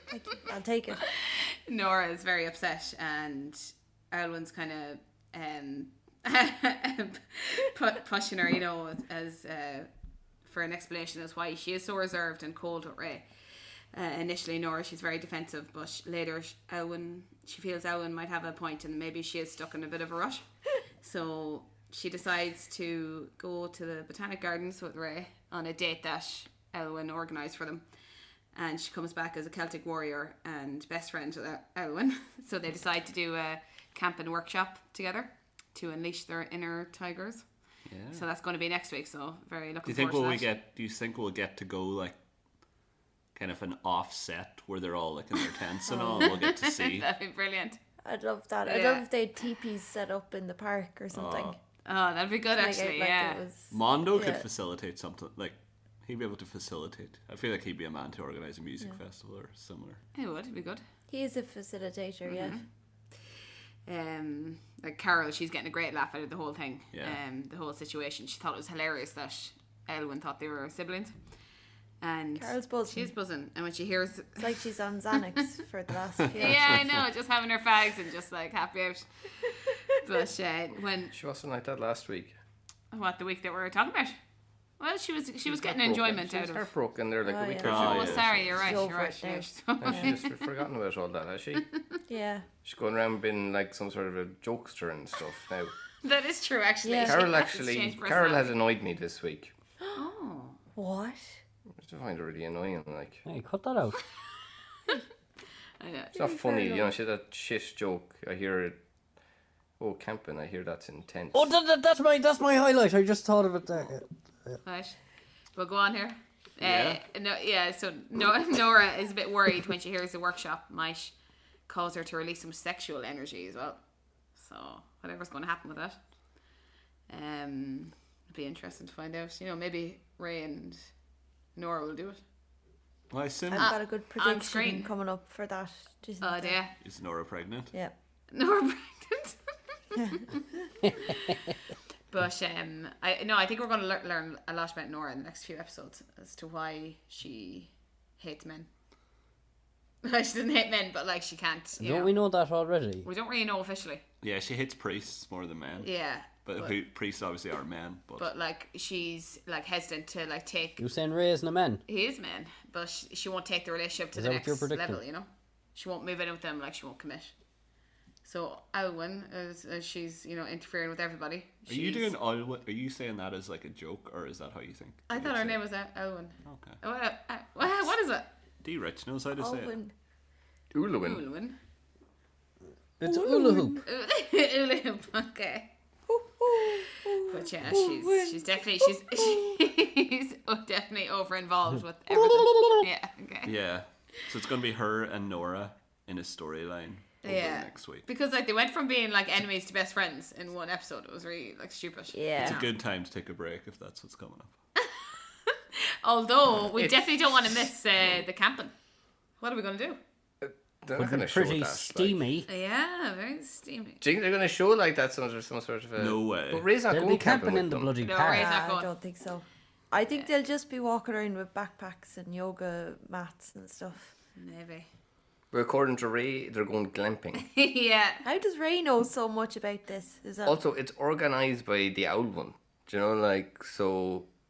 Thank you. I'll take it. Nora is very upset, and Elwyn's kind of um, Pu- pushing her, you know, as uh, for an explanation as why she is so reserved and cold with Ray. Uh, initially, Nora, she's very defensive, but sh- later, sh- Owen, she feels Owen might have a point and maybe she is stuck in a bit of a rush. so she decides to go to the Botanic Gardens with Ray on a date that Elwyn organised for them. And she comes back as a Celtic warrior and best friend to El- Elwyn. So they decide to do a camp and workshop together to unleash their inner tigers. Yeah. So that's going to be next week. So very looking Do you think forward will to we that. get? Do you think we'll get to go like kind of an offset where they're all like in their tents and all? and We'll get to see. That'd be brilliant. I'd love that. I'd Yeah. love if they had teepees set up in the park or something. Oh, Oh, that'd be good Like, actually. like yeah. it was Mondo could Yeah. facilitate something like he'd be able to facilitate. I feel like he'd be a man to organize a music festival or similar. It would it'd be good. He is a facilitator, yeah. Mm-hmm. Um, like Carol, she's getting a great laugh out of the whole thing. Yeah. Um, the whole situation. She thought it was hilarious that Elwyn thought they were siblings. And Carol's buzzing. she's buzzing, and when she hears, It's like she's on Xanax for the last few. yeah, I know, just having her fags and just like happy out. But uh, when She wasn't like that last week. what the week that we were talking about? Well, she was she was getting Heartbroken. enjoyment She was out of. heartbroken there like Oh, a week yeah. or Oh, two. Oh, yeah. ago. sorry, you're right, She's you're over right. it now. you're so- And she's just forgotten about all that, has she? Yeah. She's going around being like some sort of a jokester and stuff now. that is true, actually. Yeah. She Carol has actually, changed Carol has personality. annoyed me this week. Oh. What? I find her really annoying. Like Hey, cut that out. I know. it's not funny, you know. She had that shit joke. I hear it. Oh, camping! I hear that's intense. Oh, that, that, that's my that's my highlight. I just thought of it. There. Right. We'll go on here. Yeah. Uh, no, yeah, so no, Nora is a bit worried when she hears the workshop might cause her to release some sexual energy as well. So, whatever's going to happen with that. Um, it'll be interesting to find out. You know, maybe Ray and Nora will do it. Well, I assume I've Uh, got a good screen. prediction coming up for that. Do you think Oh, that- yeah. is Nora pregnant? Yeah. Nora pregnant. but um, I no, I think we're going to lear- learn a lot about Nora in the next few episodes as to why she hates men. she doesn't hate men, but like she can't. You Don't know. we know that already? We don't really know officially. Yeah, she hates priests more than men. Yeah, But, but- who, priests obviously are men. But, but like she's like hesitant to like take You saying Ray isn't a man? his men, but she, she won't take the relationship to Is the that what you're next predicting? level. You know, she won't move in with them. Like she won't commit. So Alwyn, as, as she's you know interfering with everybody. are you she's- doing all? What are you saying that as like a joke, or is that how you think? I you'd thought her say it? name was El- Elwin. Okay. Oh, uh, uh, what what is it? D. Rich knows how to Oh, say Oh, it. Alwyn. Ulewin. Ulwin. It's hula hoop. Ulwin. Okay. But yeah, she's she's definitely she's she's oh, definitely over involved with everything. Yeah. Okay. Yeah. So it's gonna be her and Nora in a storyline over Yeah. next week. Because like they went from being like enemies to best friends in one episode. It was really like stupid. Yeah. It's a good time to take a break if that's what's coming up. Although we definitely don't want to miss uh, the camping. What are we gonna do? They're not Would gonna be show pretty that, like. steamy. Yeah, very steamy. Do you think they're gonna show like that some sort of some sort of a... No way. But Ray's not They'll going be camping with in the them. bloody No, park. Ray's not I going. don't think so. I think they'll just be walking around with backpacks and yoga mats and stuff. Maybe. But according to Ray, they're going glamping. yeah. How does Ray know so much about this? Is that also, it's organized by the owl one. Do you know, like so?